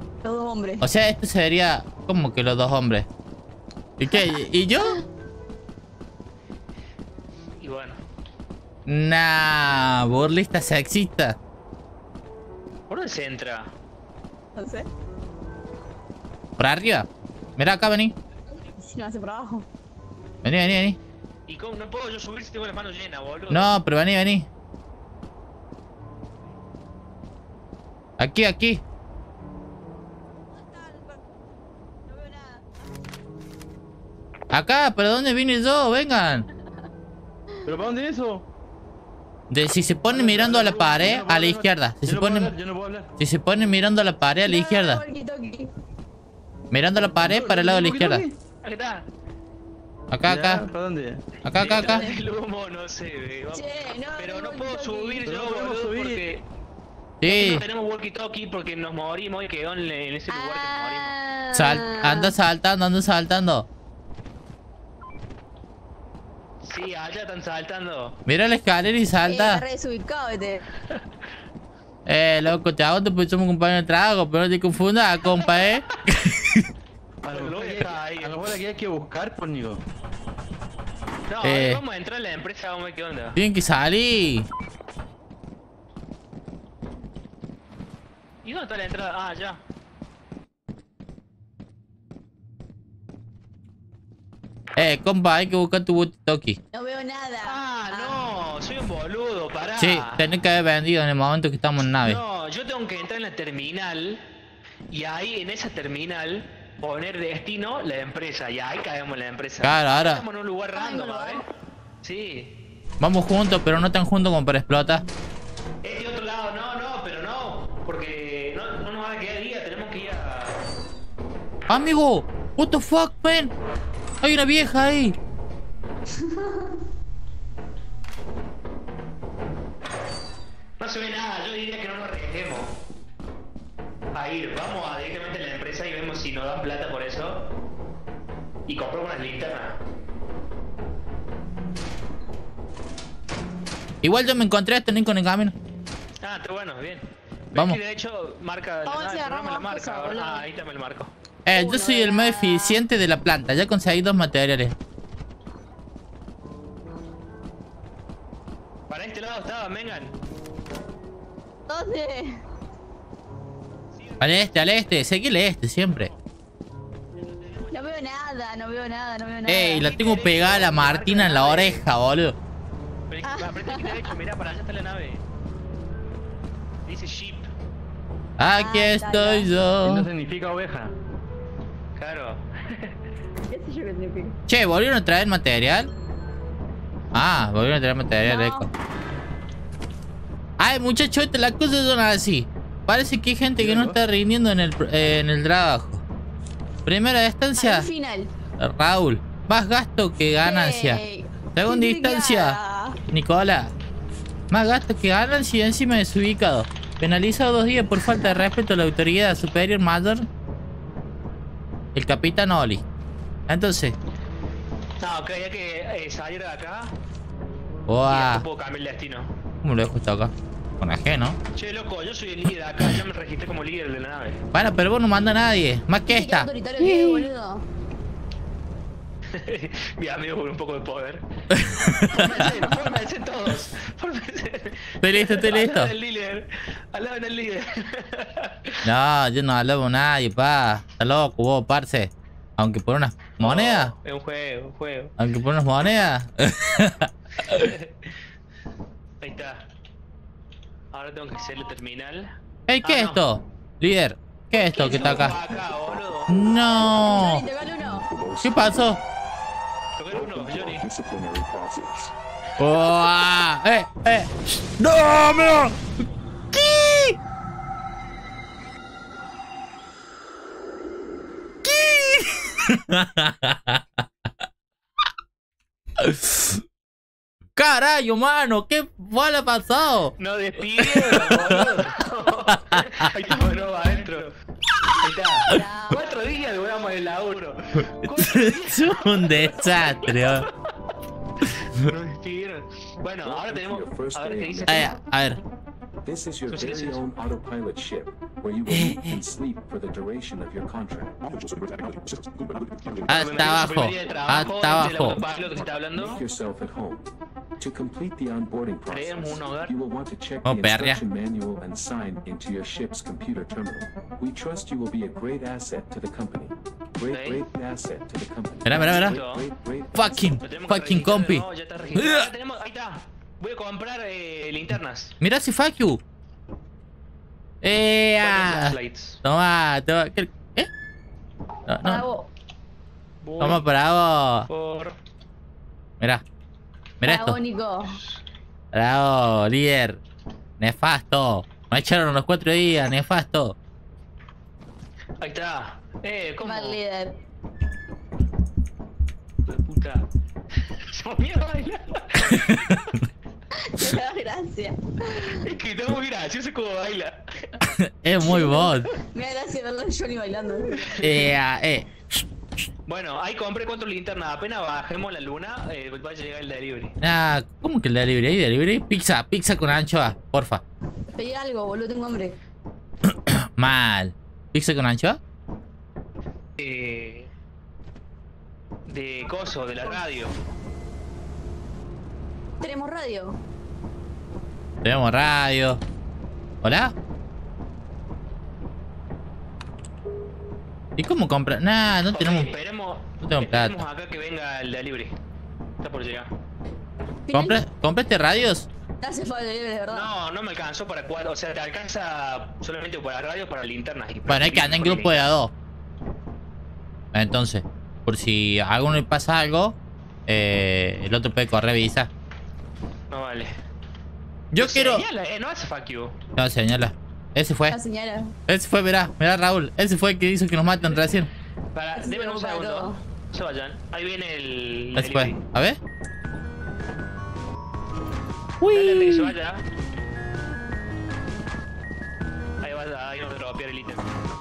Los dos hombres. O sea, esto sería como que los dos hombres. ¿Y qué? ¿Y yo? Y bueno. Nah, burlista sexista. ¿Por dónde se entra? No sé. Por arriba. Mira acá, vení. Si no hace por abajo. Vení, vení, vení. ¿Y cómo no puedo yo subir si tengo las manos llenas, boludo? No, pero vení, vení. Aquí, aquí. No veo nada. Acá, ¿pero dónde vine yo? Vengan. ¿Pero para dónde es eso? De, si se ponen mirando a la pared, a la izquierda. Si se hablar. si se ponen mirando a la pared, a la izquierda. Mirando a la pared para el lado de la izquierda. Acá, acá. ¿Para dónde? Acá, acá, acá. El humo no se ve. Pero no puedo subir yo, boludo, subir. porque Sí. no tenemos walkie-talkie porque nos morimos y quedó en, en ese lugar que nos morimos. Ah. Sal- anda saltando, anda saltando. Sí, allá están saltando. Mira la escalera y Eh, salta. desubicado este. Eh, loco, te hago porque somos compañeros de trabajo, pero no te confundas, compa, eh. A lo mejor aquí- dejar ahí. a lo mejor aquí hay que buscar, por Nico. No, Eh. vamos a entrar en la empresa, vamos a ver qué onda. Tienen que salir. ¿Y dónde está la entrada? Ah, ya. Eh, compa, hay que buscar tu walkie No veo nada. Ah, no, soy un boludo, pará. Sí, tenés que haber vendido en el momento que estamos en nave. No, yo tengo que entrar en la terminal y ahí en esa terminal poner destino la empresa. Y ahí caemos en la empresa. Claro, ahora- Estamos en un lugar Ah, random, un lugar. ¿sabes? Sí. Vamos juntos, pero no tan juntos como para explotar. Este otro lado, no, no. Porque no, no nos van a quedar día, tenemos que ir a. Amigo, what the fuck, man? Hay una vieja ahí. No se ve nada, yo diría que no nos arriesguemos. A ir, vamos a directamente a la empresa y vemos si nos dan plata por eso. Y compramos unas linternas. Igual yo me encontré a este Nico en el camino. Ah, está bueno, bien. Vamos. De hecho, marca. Vamos a el programa agarrar la marca. ahora. Ah, ahí está el marco. Eh, yo soy el más la- eficiente de la planta. Ya conseguí dos materiales. Para este lado estaba, vengan. ¿Dónde? Al este, al este. Seguí el este siempre. No veo nada, no veo nada, no veo nada. Ey, la tengo pegada a la Martina en la oreja, boludo. Aprieta aquí derecho, mirá, para allá está la nave. Aquí Ah, estoy Eso yo. significa oveja. Claro. ¿Qué sé yo qué significa? Che, ¿volvieron a traer material? Ah, volvieron a traer material, No. eco. Ay, muchachos, las cosas son así. Parece que hay gente que no está rindiendo en el, pr- eh, en el trabajo. Primera instancia, Al final. Raúl. Más gasto que ganancia. Segunda ¿qué instancia, significa? Nicola. Más gasto que ganancia y encima desubicado. Penalizado dos días por falta de respeto a la autoridad superior mayor. El capitán Oli. Entonces, No, ok, hay que eh, salir de acá. Y ¡Buah! después puedo cambiar el destino. ¿Cómo lo dejo esto acá? Con G, ¿no? Che, loco, yo soy el líder acá, yo me registré como líder de la nave. Bueno, pero vos no manda a nadie. Más que ¿Qué esta. autoritario que es, boludo? Mi amigo con un poco de poder. Fórmense, fórmense todos. Fórmense. Estoy listo, estoy listo. Alaben al líder. Alaben al líder. No, yo no hablo con nadie, pa. Está loco vos, parce. Aunque por unas monedas. No, es un juego, un juego. Aunque por unas monedas. Ahí está. Ahora tengo que hacer el terminal. Ey, ¿qué Ah, es no. esto? Líder, ¿qué es esto que está acá? Acá. No. ¿Qué pasó? Tocar uno, Johnny. ¡Uah! ¡Eh! ¡Eh! ¡No, no! ¿Qué? ¿Qué? ¡Carayo, mano! ¿Qué le ha pasado? No despidieron, boludo. Ahí está, bueno, va adentro. Ahí está. Duramos el laburo. Es un desastre. oh. nos despidieron. Bueno, ahora tenemos. A ver qué dice. Eh, a ver. This is your sí, very own autopilot ship, where you will eat and sleep for the duration of your contract. Hasta abajo. Hasta abajo. Make yourself at home. To complete the onboarding Creemos process, un hogar. you will want to check Oh, the perra. instruction manual and sign into your ship's computer terminal. We trust you will be a great asset to the company. Great, great asset to the company. Fucking, fucking compi. nuevo, ya está registrado. Ya tenemos, ahí está. Voy a comprar eh, linternas. Mira si fuck you. Eh, ah. Toma, toma. ¿Qué? ¿Eh? No, no. Bravo. Toma, bravo. por. Mira. Mira Bravo, esto. Nico. Bravo, líder. Nefasto. Me echaron los cuatro días, nefasto. Ahí está. Eh, ¿cómo? Mal líder. De puta. Se me olvidó bailar. Te da gracia. Es que está muy gracioso como baila. es muy bot. Me da gracia verlo a Johnny bailando. Eh, ah, eh. Bueno, ahí compré cuatro linternas. Apenas bajemos la luna, eh, va a llegar el delivery. Ah, ¿cómo que el delivery? ¿Hay delivery? Pizza, pizza con anchoa, porfa. Pedí algo, boludo, tengo hambre. Mal. ¿Pizza con anchoa? Eh, de coso, de la radio. Tenemos radio. Tenemos radio. ¿Hola? ¿Y cómo compra? Nah, no tenemos. Esperemos, no tengo esperemos plata. acá que venga el delivery. Está por llegar. ¿Compra- ¿Compraste radios? No, no me alcanzó para cuatro. O sea, te alcanza solamente para radio, para linternas. y para Bueno, hay que andar en grupo de a dos. Entonces, por si a alguno le pasa algo, eh, el otro puede correr y avisar. No vale. Yo No quiero. señala, eh, no hace fuck you. No, señala. Ese fue. La señora. Ese fue, mirá, mirá Raúl. Ese fue el que hizo que nos maten recién. Para, se un segundo. se vayan. Ahí viene el. Ese el fue. A ver. Dale, que se Uy. vaya. Ahí va, ahí nos dropear el ítem.